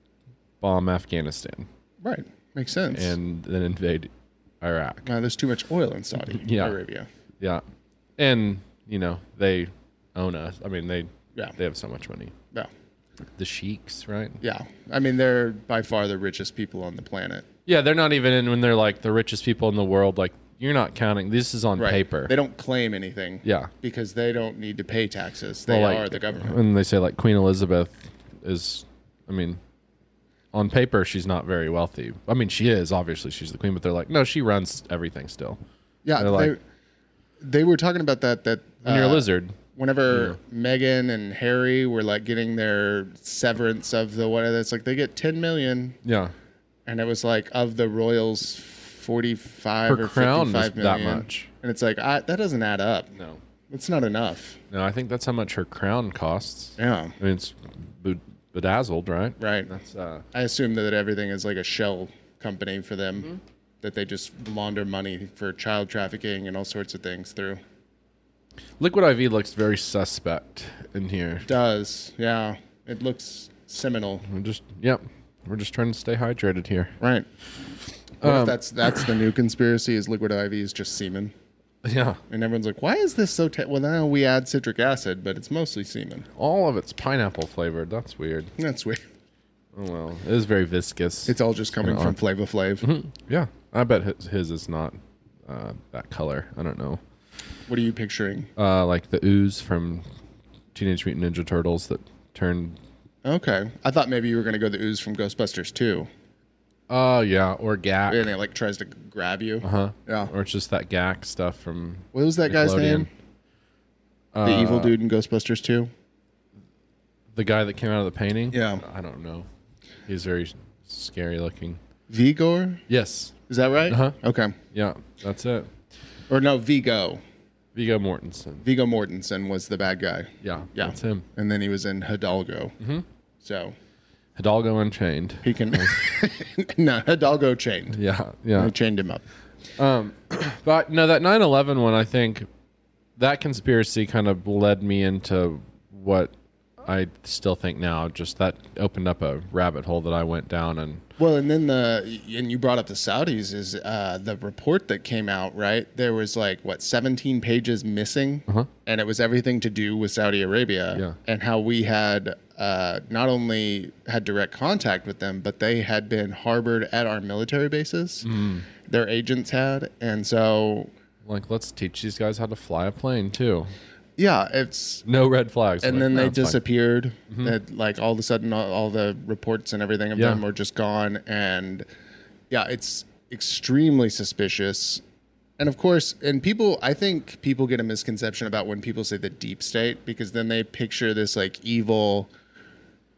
bomb Afghanistan Right. Makes sense. and then invade Iraq. now there's too much oil in Saudi Yeah. Arabia. Yeah. And you know, they own us. I mean, they Yeah. they have so much money. Yeah. The sheiks, right? Yeah. I mean, they're by far the richest people on the planet. Yeah, they're not even in when they're like the richest people in the world. Like you're not counting. This is on Right. paper. They don't claim anything. Yeah. Because they don't need to pay taxes. They Well, like- uh, are the government. And they say like Queen Elizabeth is, I mean, on paper she's not very wealthy. I mean, she is obviously she's the queen, but they're like, no, she runs everything still. Yeah. They're They, like- they were talking about that. That And you're a uh, lizard. whenever Meghan and Harry were like getting their severance of the whatever, it's like they get 10 million, Yeah, and it was like of the royals, 45 Her or crown is 55 that million. much. And it's like I, that doesn't add up. no, It's not enough. no. I think that's how much her crown costs. Yeah, I mean, it's be- bedazzled, right? right. That's uh, I assume that everything is like a shell company for them, that they just launder money for child trafficking and all sorts of things through. liquid IV looks very suspect in here. Does yeah, it looks seminal. We're just yep. We're just trying to stay hydrated here. Right. What Um, if that's that's the new conspiracy is liquid IV is just semen, Yeah, and everyone's like, why is this so? Te-? Well, now we add citric acid, but it's mostly semen. all of it's pineapple flavored. That's weird. That's weird. Oh well, it is very viscous. It's all just coming from Flava Flav. Yeah, I bet his, his is not uh, that color. I don't know. What are you picturing? Uh, like the ooze from Teenage Mutant Ninja Turtles that turned. Okay, I thought maybe you were gonna go the ooze from Ghostbusters too, Oh yeah, or Gak. and it like tries to grab you. Uh huh? Yeah. Uh-huh. Or it's just that Gak stuff from. What was that guy's Nickelodeon. name? Uh, the evil dude in Ghostbusters too. The guy that came out of the painting. Yeah. I don't know. He's very scary looking. Vigor, Yes. is that right? Uh-huh. Okay, Yeah, that's it. or no, Vigo. Vigo Mortensen. Vigo Mortensen was the bad guy, Yeah, Yeah. that's him. and then he was in Hidalgo. Mm-hmm. So Hidalgo Unchained. He can. no, Hidalgo chained. Yeah, yeah. I chained him up. But no, that 9 11 one, I think that conspiracy kind of led me into what I still think now. Just that opened up a rabbit hole that I went down and. Well, and then the and you brought up the Saudis is uh, the report that came out right. There was like what seventeen pages missing, and it was everything to do with Saudi Arabia Yeah. and how we had uh, not only had direct contact with them, but they had been harbored at our military bases. Their agents had, and so Like, let's teach these guys how to fly a plane too. yeah, it's No red flags. and Like, then no, they it's fine. Mm-hmm. disappeared. That like all of a sudden, all, all the reports and everything of Yeah. them were just gone. And yeah, it's extremely suspicious. And of course, and people, I think people get a misconception about when people say the deep state because then they picture this like evil,